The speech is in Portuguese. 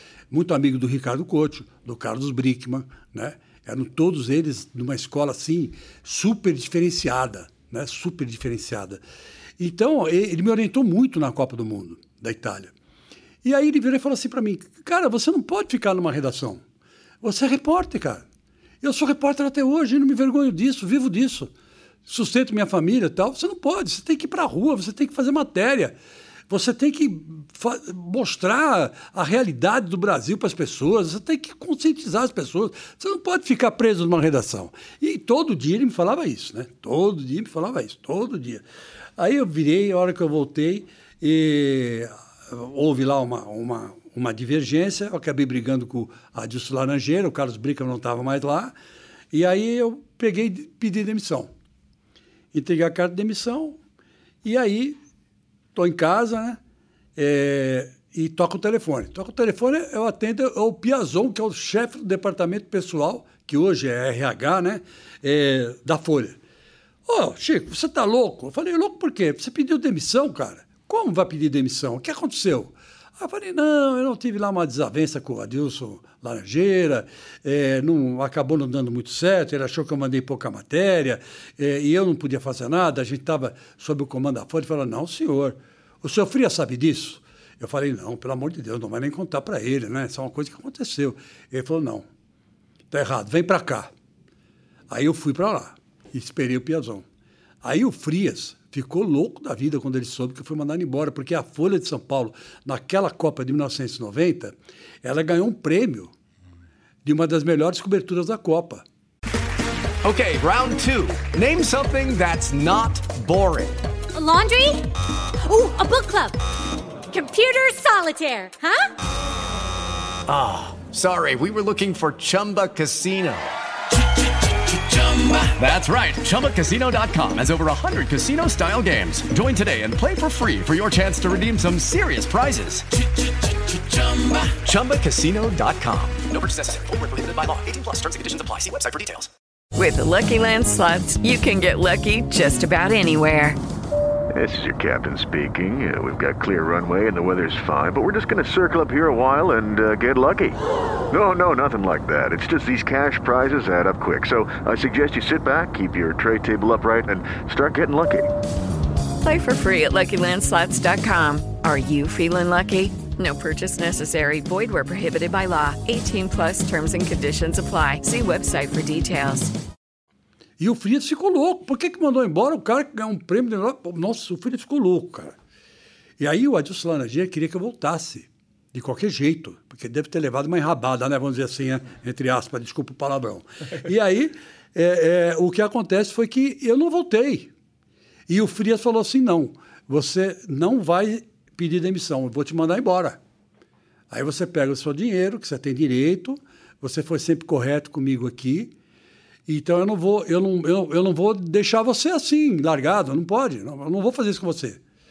Muito amigo do Ricardo Couto, do Carlos Brickman, né? Eram todos eles numa escola assim super diferenciada, né? Super diferenciada. Então ele me orientou muito na Copa do Mundo da Itália. E aí ele virou e falou assim para mim: Cara, você não pode ficar numa redação. Você é repórter, cara. Eu sou repórter até hoje, não me vergonho disso, vivo disso. Sustento minha família e tal. Você não pode, você tem que ir para a rua, você tem que fazer matéria. Você tem que mostrar a realidade do Brasil para as pessoas, você tem que conscientizar as pessoas. Você não pode ficar preso numa redação. E todo dia ele me falava isso, né? Todo dia me falava isso, todo dia. Aí eu virei, a hora que eu voltei, e houve lá uma, uma, uma divergência, eu acabei brigando com a Adilson Laranjeira, o Carlos Brica não estava mais lá, e aí eu peguei pedi demissão. Entreguei a carta de demissão, e aí estou em casa, né? É, e toco o telefone. Toco o telefone, eu atendo é o Piazon, que é o chefe do departamento pessoal, que hoje é RH, né? É, da Folha. Ô, oh, Chico, você tá louco? Eu falei, louco por quê? Você pediu demissão, cara? Como vai pedir demissão? O que aconteceu? eu falei, não, eu não tive lá uma desavença com o Adilson Laranjeira, é, não, acabou não dando muito certo, ele achou que eu mandei pouca matéria, é, e eu não podia fazer nada, a gente estava sob o comando da Folha, ele falou, não, senhor, o senhor Fria sabe disso? Eu falei, não, pelo amor de Deus, não vai nem contar para ele, né? Isso é uma coisa que aconteceu. Ele falou, não, tá errado, vem para cá. Aí eu fui para lá, e esperei o Piazão. Aí o Frias ficou louco da vida quando ele soube que fui mandado embora, porque a Folha de São Paulo, naquela Copa de 1990, ela ganhou um prêmio de uma das melhores coberturas da Copa. Okay, round two. Name something that's not boring. A laundry? Uh, a book club. Computer solitaire, huh? Ah, oh, sorry. We were looking for Chumba Casino. That's right. ChumbaCasino.com has over 100 casino style games. Join today and play for free for your chance to redeem some serious prizes. ChumbaCasino.com. No purchase necessary. Full prohibited by law. 18 plus terms and conditions apply. See website for details. With the Lucky Land slots, you can get lucky just about anywhere. This is your captain speaking. Uh, we've got clear runway and the weather's fine, but we're just going to circle up here a while and uh, get lucky. No, no, nothing like that. It's just these cash prizes add up quick. So I suggest you sit back, keep your tray table upright, and start getting lucky. Play for free at LuckyLandSlots.com. Are you feeling lucky? No purchase necessary. Void where prohibited by law. 18 plus terms and conditions apply. See website for details. E o Frias ficou louco. Por que, que mandou embora o cara que ganhou um prêmio? de- Nossa, o Frias ficou louco, cara. E aí o Adilson Laranjeira queria que eu voltasse. De qualquer jeito. Porque deve ter levado uma enrabada, né? Vamos dizer assim, né? entre aspas, desculpa o palavrão. E aí, é, é, o que acontece foi que eu não voltei. E o Frias falou assim: não, você não vai pedir demissão, eu vou te mandar embora. Aí você pega o seu dinheiro, que você tem direito, você foi sempre correto comigo aqui, então eu não vou, eu não, eu, eu não vou deixar você assim, largado, não pode, não, eu não vou fazer isso com você.